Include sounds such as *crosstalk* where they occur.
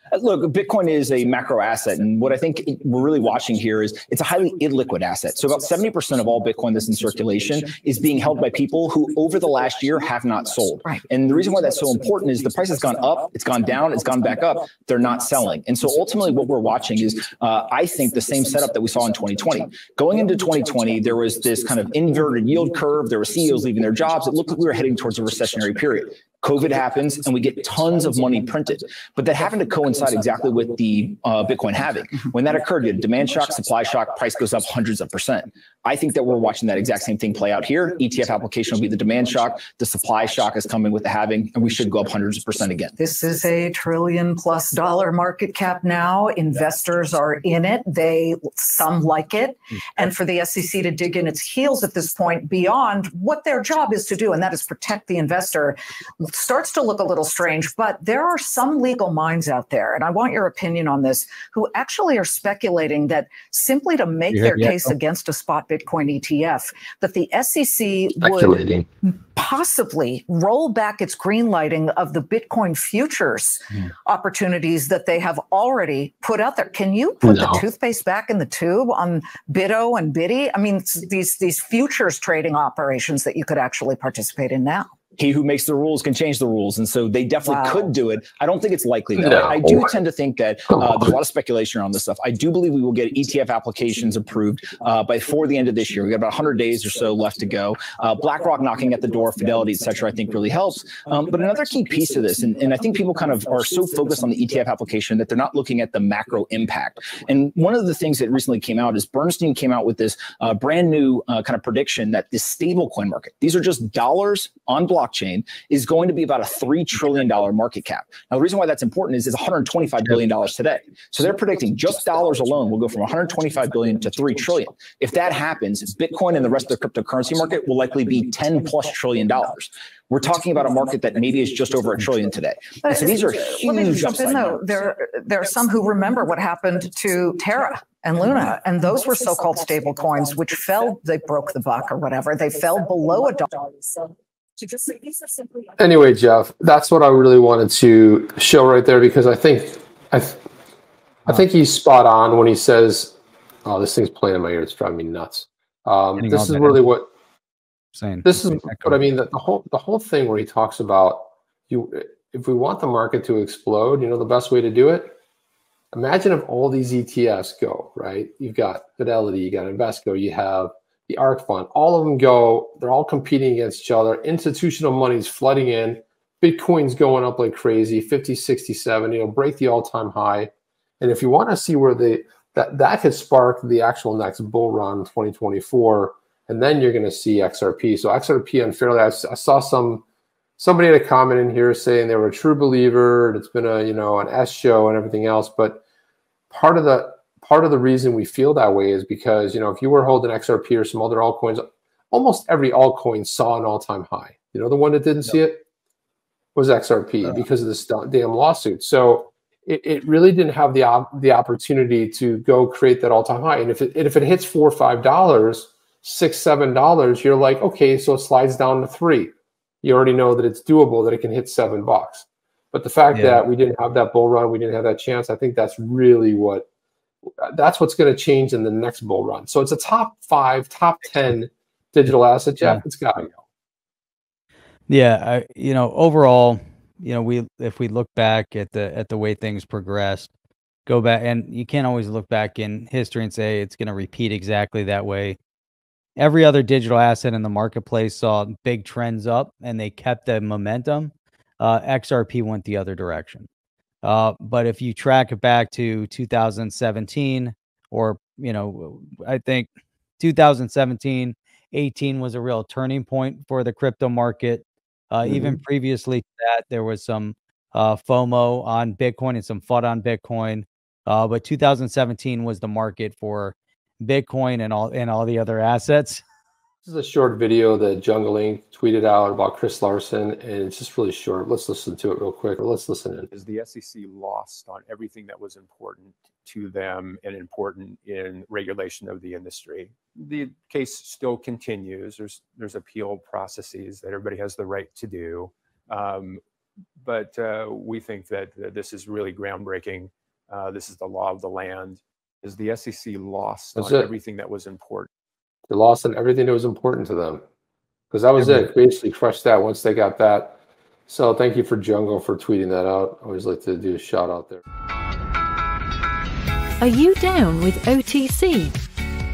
Look, Bitcoin is a macro asset. And what I think we're really watching here is it's a highly illiquid asset. So about 70% of all Bitcoin that's in circulation is being held by people who over the last year have not sold. Right. And the reason why that's so important is the price has gone up, it's gone down, it's gone back up. They're not selling. And so ultimately what we're watching is, uh, I think, the same setup that we saw in 2020. Going into 2020, there was this kind of inverted yield curve. There were CEOs leaving their jobs. It looked like we were heading towards a recessionary period. COVID happens and we get tons of money printed. But that happened to coincide exactly with the uh, Bitcoin halving. *laughs* When that occurred, you had demand shock, supply shock, price goes up hundreds of percent. I think that we're watching that exact same thing play out here. ETF application will be the demand shock. The supply shock is coming with the halving, and we should go up hundreds of percent again. This is a trillion plus dollar market cap now. Investors are in it. They some like it. And for the SEC to dig in its heels at this point beyond what their job is to do, and that is protect the investor, starts to look a little strange. But there are some legal minds out there, and I want your opinion on this, who actually are speculating that simply to make You their yeah. case against a spot Bitcoin ETF, that the SEC would possibly roll back its green lighting of the Bitcoin futures hmm. opportunities that they have already put out there. Can you put the toothpaste back in the tube on BITO and BITI? I mean, these these futures trading operations that you could actually participate in now. He who makes the rules can change the rules. And so they definitely Wow. could do it. I don't think it's likely though. No. I, I do tend to think that uh, there's a lot of speculation around this stuff. I do believe we will get ETF applications approved uh, by before the end of this year. We've got about 100 days or so left to go. Uh, BlackRock knocking at the door, Fidelity, et cetera, I think really helps. Um, but another key piece to this, and, and I think people kind of are so focused on the ETF application that they're not looking at the macro impact. And one of the things that recently came out is Bernstein came out with this uh, brand new uh, kind of prediction that this stable coin market, these are just dollars on block blockchain is going to be about a $3 trillion market cap. Now, the reason why that's important is it's $125 billion today. So they're predicting just dollars alone will go from 125 billion to 3 trillion. If that happens, Bitcoin and the rest of the cryptocurrency market will likely be 10 plus trillion dollars. We're talking about a market that maybe is just over a trillion today. And so these are huge. Let in, though. There, there are some who remember what happened to Terra and Luna, and those were so-called stable coins, which fell. They broke the buck or whatever. They fell below a dollar. Anyway, Jeff, that's what I really wanted to show right there because I think I, th- I think he's spot on when he says, "Oh, this thing's playing in my ear. It's driving me nuts." Um, this is really what saying. This is what I mean. That the whole the whole thing where he talks about you, if we want the market to explode, you know, the best way to do it. Imagine if all these ETFs go right. You've got Fidelity, you got Invesco, you have the ARK Fund. All of them go. They're all competing against each other. Institutional money's flooding in. Bitcoin's going up like crazy, 50, 60, 70. It'll break the all-time high. And if you want to see where the that that could spark the actual next bull run in 2024 and then you're going to see XRP. So XRP unfairly, I, I, saw some somebody had a comment in here saying they were a true believer and it's been a you know an S show and everything else. But part of the part of the reason we feel that way is because you know if you were holding XRP or some other altcoins, almost every altcoin saw an all time high. You know the one that didn't see it was XRP uh-huh. because of this damn lawsuit. So it, it really didn't have the op- the opportunity to go create that all time high. And if it if it hits four or five dollars six, seven dollars, you're like, okay, so it slides down to three. You already know that it's doable, that it can hit seven bucks. But the fact yeah. that we didn't have that bull run, we didn't have that chance, I think that's really what that's what's going to change in the next bull run. So it's a top five, top 10 digital asset, Jeff. Yeah. It's got to go. Yeah. I, you know, overall, you know, we, if we look back at the, at the way things progressed, go back and you can't always look back in history and say it's going to repeat exactly that way every other digital asset in the marketplace saw big trends up and they kept the momentum. Uh, XRP went the other direction. Uh, but if you track it back to 2017, or, you know, I think 2017, 18 was a real turning point for the crypto market. Uh, mm-hmm. Even previously to that, there was some uh, FOMO on Bitcoin and some FUD on Bitcoin. Uh, but 2017 was the market for Bitcoin and all and all the other assets. This is a short video that Jungle Inc. tweeted out about Chris Larsen, and it's just really short. Let's listen to it real quick. Let's listen in. Is the SEC lost on everything that was important to them and important in regulation of the industry? The case still continues. There's there's appeal processes that everybody has the right to do, um, but uh, we think that, that this is really groundbreaking. Uh, this is the law of the land is the SEC lost That's on it. everything that was important. They lost on everything that was important to them because that was it. Basically, crushed that once they got that. So thank you for Jungle for tweeting that out. I always like to do a shout out there. Are you down with OTC?